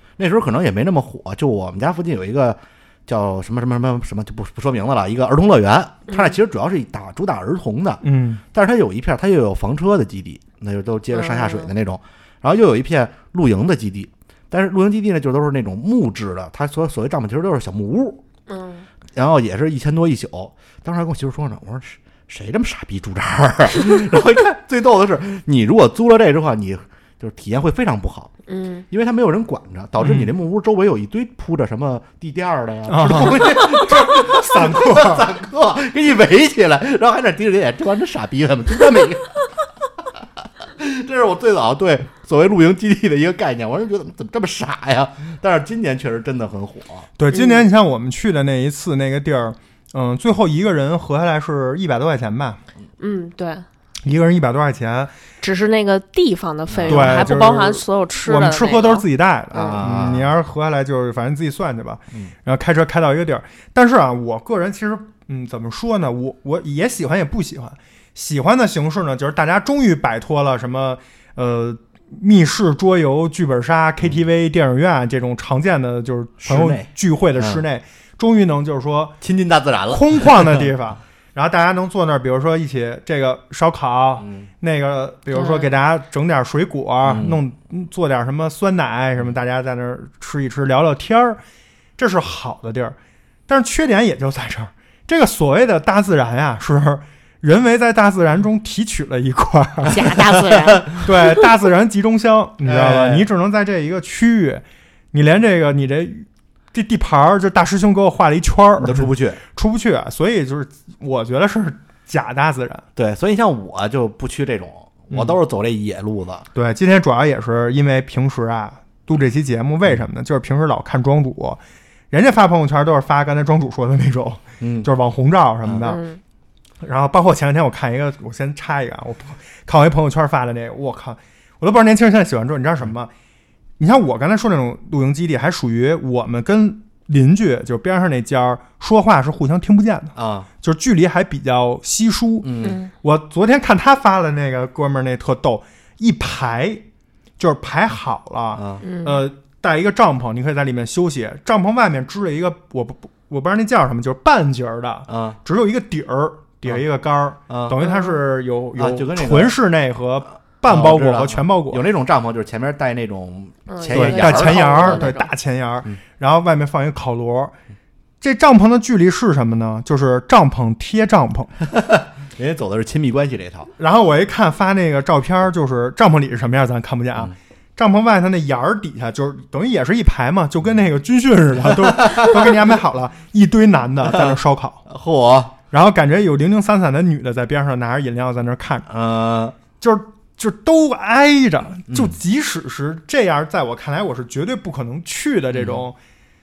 那时候可能也没那么火。就我们家附近有一个叫什么什么什么什么，就不不说名字了，一个儿童乐园，它那其实主要是以打主打儿童的，嗯但是它有一片它又有房车的基地，那就都接着上下水的那种，然后又有一片露营的基地。但是露营基地呢，就都是那种木质的，它所所谓帐篷其实都是小木屋，嗯，然后也是一千多一宿。当时还跟我媳妇说呢，我说谁谁这么傻逼住这儿啊？ 然后一看最逗的是，你如果租了这之后，你就是体验会非常不好，嗯，因为它没有人管着，导致你这木屋周围有一堆铺着什么地垫儿的呀、啊 吃东西、 散客散客 给你围起来，然后还在那盯着眼，这帮真傻逼他们，就这么一个。 这是我最早对所谓露营基地的一个概念，我是觉得怎么这么傻呀？但是今年确实真的很火，对，今嗯年你像我们去的那一次那个地儿，嗯，最后一个人合下来是一百多块钱吧，嗯，对，一个人一百多块钱，只是那个地方的费用，对还就不是包含所有吃的我那们个。吃喝都是自己带的啊嗯你要是合下来就是反正自己算去吧嗯，然后开车开到一个地儿。但是啊，我个人其实嗯，怎么说呢？我我也喜欢也不喜欢。喜欢的形式呢，就是大家终于摆脱了什么呃密室桌游、剧本杀、KTV、电影院这种常见的就是朋嗯室友内嗯聚会的室内，终于能就是说亲近大自然了。空旷的地 方，然后大家能坐那儿，比如说一起这个烧 烤，嗯那个比如说对给大家整点水果，嗯弄做点什么酸奶什么，大家在那儿吃一吃，聊聊天儿，这是好的地儿。但是缺点也就在这儿，这个所谓的大自然呀、是人为在大自然中提取了一块 儿，假 大自然，对大自然集中箱，你知道吧？哎你只能在这一个区域，你连这个你这这地盘儿，就大师兄给我画了一圈儿，你都出不去，出不去，所以就是我觉得是假大自然。对，所以像我就不去这种，我都是走这野路子。对，今天主要也是因为平时啊录这期节目，为什么呢？就是平时老看庄主，人家发朋友圈都是发刚才庄主说的那种，嗯就是网红照什么的。嗯，然后包括前两天我看一个，我先插一个啊，我看我一朋友圈发的那个，我靠，我都不知道年轻人现在喜欢这，你知道什么吗？你像我刚才说那种露营基地，还属于我们跟邻居，就是边上那家儿说话是互相听不见的，啊，就是距离还比较稀疏。嗯我昨天看他发了那个哥们儿那特逗，一排就是排好了，啊，呃，带一个帐篷，你可以在里面休息。帐篷外面支了一个，我不不我不知道那叫什么，就是半截儿的，啊只有一个底儿，底下一个杆儿，啊，等于它是有啊有就跟那个啊纯室内和半包哦我知裹道和全包裹有，那种帐篷，就是前面带那种嗯前对，檐有大带前檐儿儿，的对，那种大前檐儿嗯，然后外面放一个烤炉。这帐篷的距离是什么呢？就是帐篷贴帐篷。人家走的是亲密关系这一套。然后我一看发那个照片儿，就是帐篷里是什么样，咱看不见啊嗯。帐篷外头那沿儿底下，就是等于也是一排嘛，就跟那个军训似 的，都都给你安排好了，一堆男的在那儿烧烤，嚯，然后感觉有零零散散的女的在边上拿着饮料在那儿看着，嗯，就是就都挨着，就即使是这样，在我看来我是绝对不可能去的这种，嗯